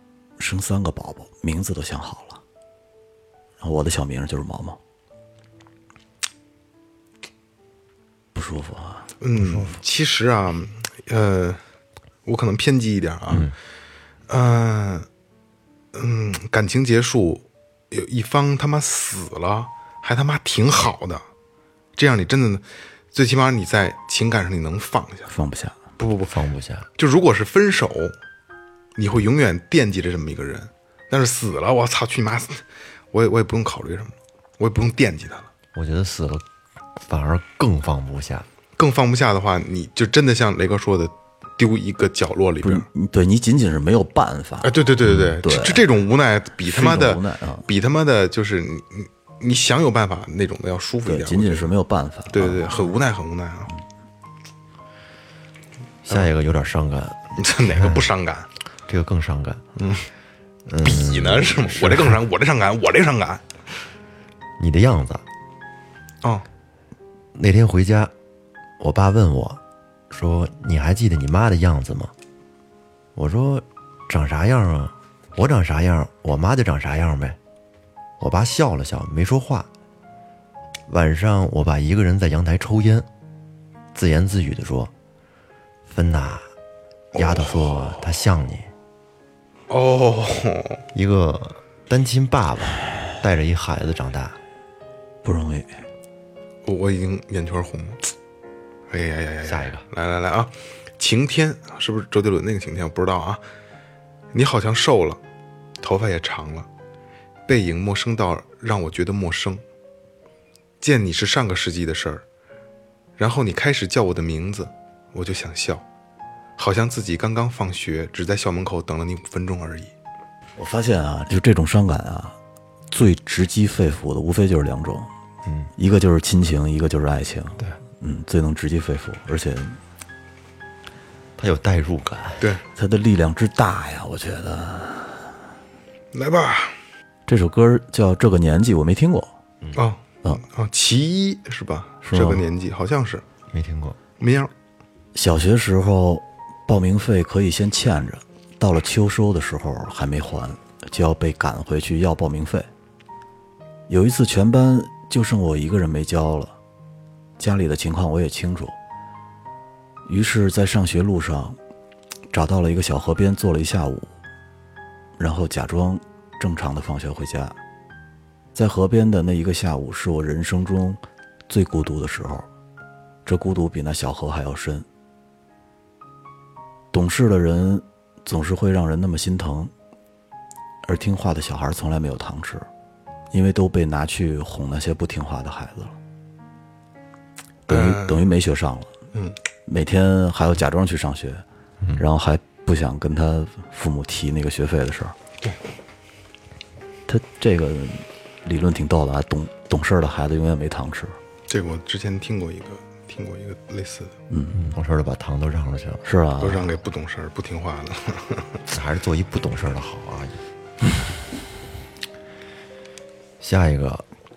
生三个宝宝，名字都想好了。”然后我的小名就是毛毛，不舒服啊。嗯，其实啊，呃，我可能偏激一点啊，嗯、呃，嗯，感情结束，有一方他妈死了，还他妈挺好的，这样你真的，最起码你在情感上你能放下。放不下。不不不，放不下。就如果是分手，你会永远惦记着这么一个人，但是死了，我操，去你妈死！ 我也我也不用考虑什么了，我也不用惦记他了。我觉得死了反而更放不下。更放不下的话，你就真的像雷哥说的，丢一个角落里边儿。你对你仅仅是没有办法啊，，对对对对对，嗯对这这这种无奈比他妈是一的种无奈啊比他妈的就是你你你想有办法那种的要舒服一对，点。仅仅是没有办法。对对对，很无奈，很无奈啊！ 下一个有点伤感，你这哪嗯个不伤感？这个更伤感。比呢是吗？我这更伤，我这伤感，我这伤感。你的样子，啊哦，那天回家，我爸问我，说你还记得你妈的样子吗？我说长啥样啊？我长啥样，我妈就长啥样呗。我爸笑了笑，没说话。晚上，我爸一个人在阳台抽烟，自言自语地说：“芬呐，丫头说她像你。哦，一个单亲爸爸带着一孩子长大，不容易。我我已经眼圈红了。哎呀呀呀呀！下一个来来来啊！晴天是不是周杰伦那个晴天？我不知道啊。你好像瘦了，头发也长了，背影陌生到让我觉得陌生。见你是上个世纪的事儿，然后你开始叫我的名字，我就想笑，好像自己刚刚放学，只在校门口等了你五分钟而已。我发现啊，就这种伤感啊，最直击肺腑的无非就是两种，嗯，一个就是亲情，一个就是爱情，对，嗯，最能直击肺腑，而且他有代入感。对，它的力量之大呀，我觉得来吧。这首歌叫《这个年纪》，我没听过，哦啊哦，其一是吧？是吗这个年纪好像是没听过，民谣。小学时候报名费可以先欠着，到了秋收的时候还没还，就要被赶回去要报名费。有一次全班就剩我一个人没交了，家里的情况我也清楚。于是，在上学路上找到了一个小河边坐了一下午，然后假装正常的放学回家。在河边的那一个下午是我人生中最孤独的时候，这孤独比那小河还要深。懂事的人总是会让人那么心疼，而听话的小孩从来没有糖吃，因为都被拿去哄那些不听话的孩子了，等于、等于没学上了。嗯，每天还要假装去上学，然后还不想跟他父母提那个学费的事儿。他这个理论挺逗的啊，懂懂事儿的孩子永远没糖吃。这个我之前听过一个，听过一个类似的，嗯，懂事儿的把糖都让出去了。是啊都，让给不懂事儿、不听话的。 还是做一不懂事儿的好啊。下一个，